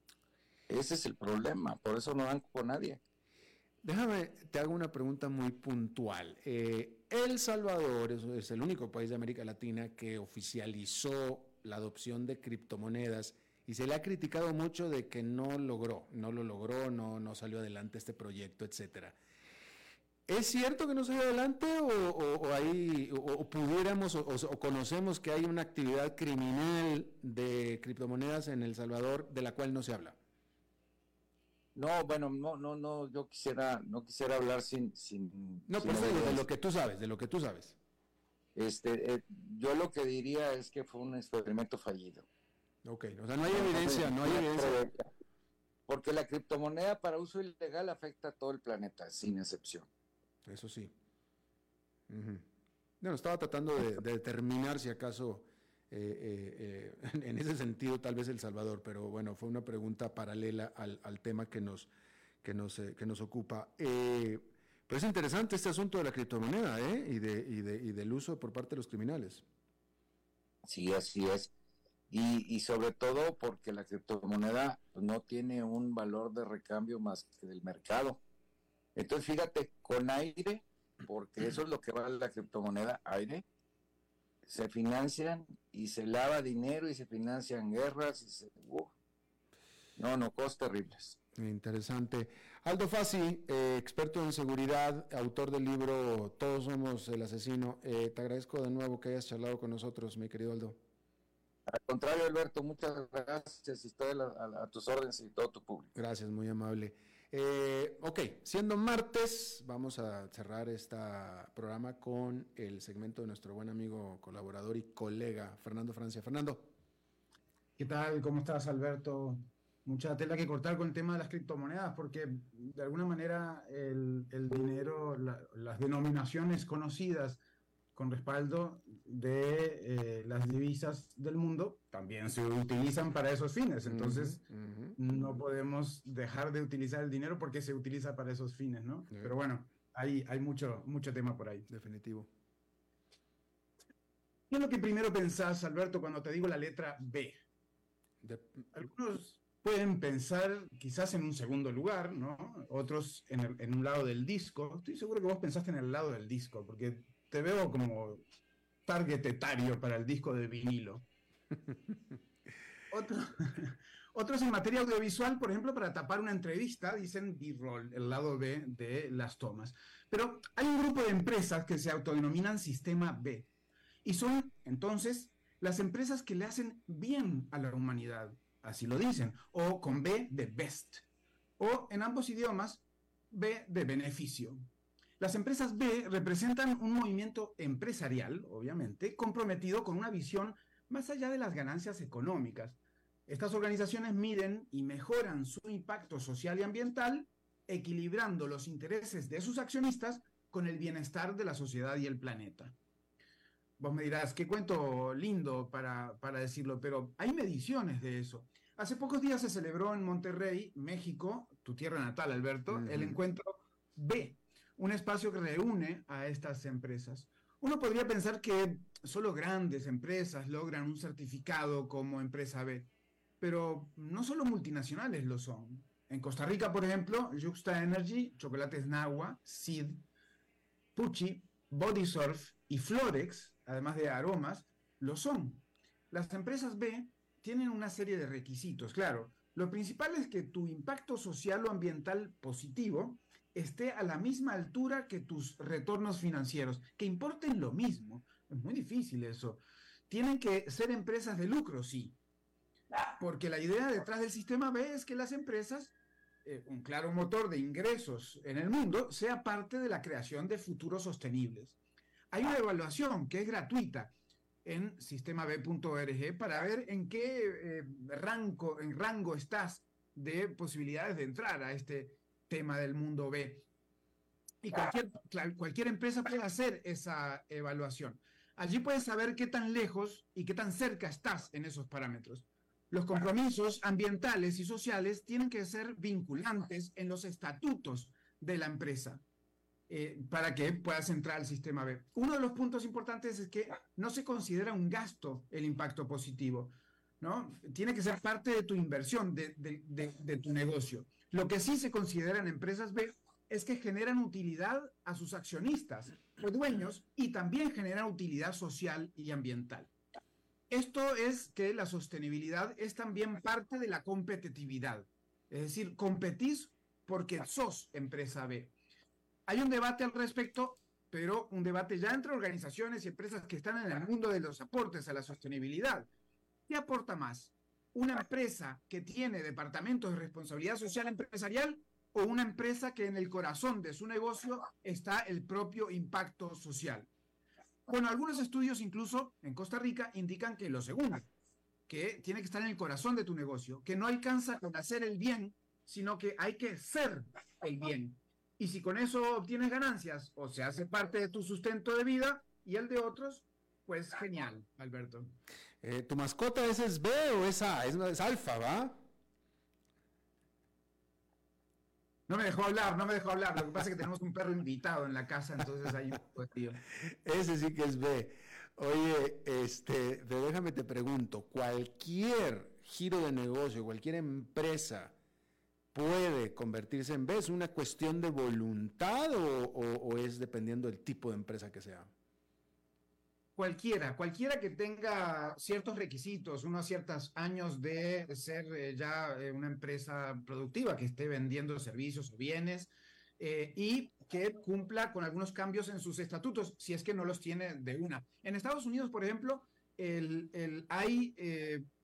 Ese es el problema, por eso no dan con nadie. Déjame, te hago una pregunta muy puntual. Eh, el Salvador es, el único país de América Latina que oficializó la adopción de criptomonedas y se le ha criticado mucho de que no logró, no lo logró, no, no salió adelante este proyecto, etcétera. ¿Es cierto que no salió adelante o, ahí, o, pudiéramos o, conocemos que hay una actividad criminal de criptomonedas en El Salvador de la cual no se habla? No, bueno, no, no, no, yo quisiera, no quisiera hablar sin, sin. No, pero de lo que tú sabes, de lo que tú sabes. Este, eh, yo lo que diría es que fue un experimento fallido. Ok, o sea, no hay evidencia, no hay evidencia. Porque la criptomoneda para uso ilegal afecta a todo el planeta, sin excepción. Eso sí. Bueno, estaba tratando de, determinar si acaso eh, eh, eh, en ese sentido tal vez El Salvador, pero bueno, fue una pregunta paralela al, tema que nos, que nos, que nos ocupa. pero es interesante este asunto de la criptomoneda y, de, y, de, y del uso por parte de los criminales. Sí, así es. Y, y, sobre todo porque la criptomoneda no tiene un valor de recambio más que del mercado. Entonces, fíjate, con aire, porque eso es lo que vale la criptomoneda, aire, se financian y se lava dinero y se financian guerras. Y se, no, no, cosas terribles. Interesante. Aldo Fassi, eh, experto en seguridad, autor del libro Todos somos el asesino. Eh, te agradezco de nuevo que hayas charlado con nosotros, mi querido Aldo. Al contrario, Alberto, muchas gracias y estoy a tus órdenes y todo tu público. Gracias, muy amable. Eh, ok, siendo martes, vamos a cerrar este programa con el segmento de nuestro buen amigo, colaborador y colega, Fernando Francia. Fernando. ¿Qué tal? ¿Cómo estás, Alberto? Mucha tela que cortar con el tema de las criptomonedas, porque de alguna manera el, dinero, las denominaciones conocidas con respaldo de eh, las divisas del mundo también se utilizan para esos fines. Entonces, no podemos dejar de utilizar el dinero porque se utiliza para esos fines, ¿no? Pero bueno, hay, hay mucho, mucho tema por ahí. Definitivo. ¿Qué es lo que primero pensás, Alberto, cuando te digo la letra B? Algunos pueden pensar quizás en un segundo lugar, ¿no? Otros en, en un lado del disco. Estoy seguro que vos pensaste en el lado del disco, porque te veo como target etario para el disco de vinilo. otros en materia audiovisual, por ejemplo, para tapar una entrevista, dicen B-roll, el lado B de las tomas. Pero hay un grupo de empresas que se autodenominan Sistema B. Y son, entonces, las empresas que le hacen bien a la humanidad, así lo dicen, o con B de best, o en ambos idiomas, B de beneficio. Las empresas B representan un movimiento empresarial, obviamente, comprometido con una visión más allá de las ganancias económicas. Estas organizaciones miden y mejoran su impacto social y ambiental, equilibrando los intereses de sus accionistas con el bienestar de la sociedad y el planeta. Vos me dirás, qué cuento lindo para, decirlo, pero hay mediciones de eso. Hace pocos días se celebró en Monterrey, México, tu tierra natal, Alberto, el encuentro B, un espacio que reúne a estas empresas. Uno podría pensar que solo grandes empresas logran un certificado como empresa B, pero no solo multinacionales lo son. En Costa Rica, por ejemplo, Juxta Energy, Chocolates Nagua, Seed, Pucci, Bodysurf y Florex, además de aromas, lo son. Las empresas B tienen una serie de requisitos, claro. Lo principal es que tu impacto social o ambiental positivo esté a la misma altura que tus retornos financieros, que importen lo mismo. Es muy difícil eso. Tienen que ser empresas de lucro, sí. Porque la idea detrás del sistema B es que las empresas, eh, un claro motor de ingresos en el mundo, sea parte de la creación de futuros sostenibles. Hay una evaluación que es gratuita en sistemab.org para ver en qué eh, rango, en rango estás de posibilidades de entrar a este tema del mundo B. Y cualquier, cualquier empresa puede hacer esa evaluación. Allí puedes saber qué tan lejos y qué tan cerca estás en esos parámetros. Los compromisos ambientales y sociales tienen que ser vinculantes en los estatutos de la empresa eh, para que puedas entrar al sistema B. Uno de los puntos importantes es que no se considera un gasto el impacto positivo, ¿no? Tiene que ser parte de tu inversión, de, de tu negocio. Lo que sí se considera en empresas B es que generan utilidad a sus accionistas o dueños y también generan utilidad social y ambiental. Esto es que la sostenibilidad es también parte de la competitividad. Es decir, competís porque sos empresa B. Hay un debate al respecto, pero un debate ya entre organizaciones y empresas que están en el mundo de los aportes a la sostenibilidad. ¿Qué aporta más? ¿Una empresa que tiene departamentos de responsabilidad social empresarial o una empresa que en el corazón de su negocio está el propio impacto social? Bueno, algunos estudios incluso en Costa Rica indican que lo segundo, que tiene que estar en el corazón de tu negocio, que no alcanza con hacer el bien, sino que hay que ser el bien. Y si con eso obtienes ganancias o se hace parte de tu sustento de vida y el de otros, pues genial, Alberto. Eh, ¿Tu mascota es, es B o es A? Es, es alfa, ¿va? No me dejó hablar, no me dejó hablar. Lo que pasa es que tenemos un perro invitado en la casa, entonces ahí pues, tío. Ese sí que es B. Oye, este, déjame te pregunto, cualquier giro de negocio, cualquier empresa puede convertirse en B, ¿es una cuestión de voluntad o es dependiendo del tipo de empresa que sea? Cualquiera, cualquiera que tenga ciertos requisitos, unos ciertos años de ser eh, ya eh, una empresa productiva que esté vendiendo servicios o bienes eh, y que cumpla con algunos cambios en sus estatutos, si es que no los tiene de una. En Estados Unidos, por ejemplo, el, el hay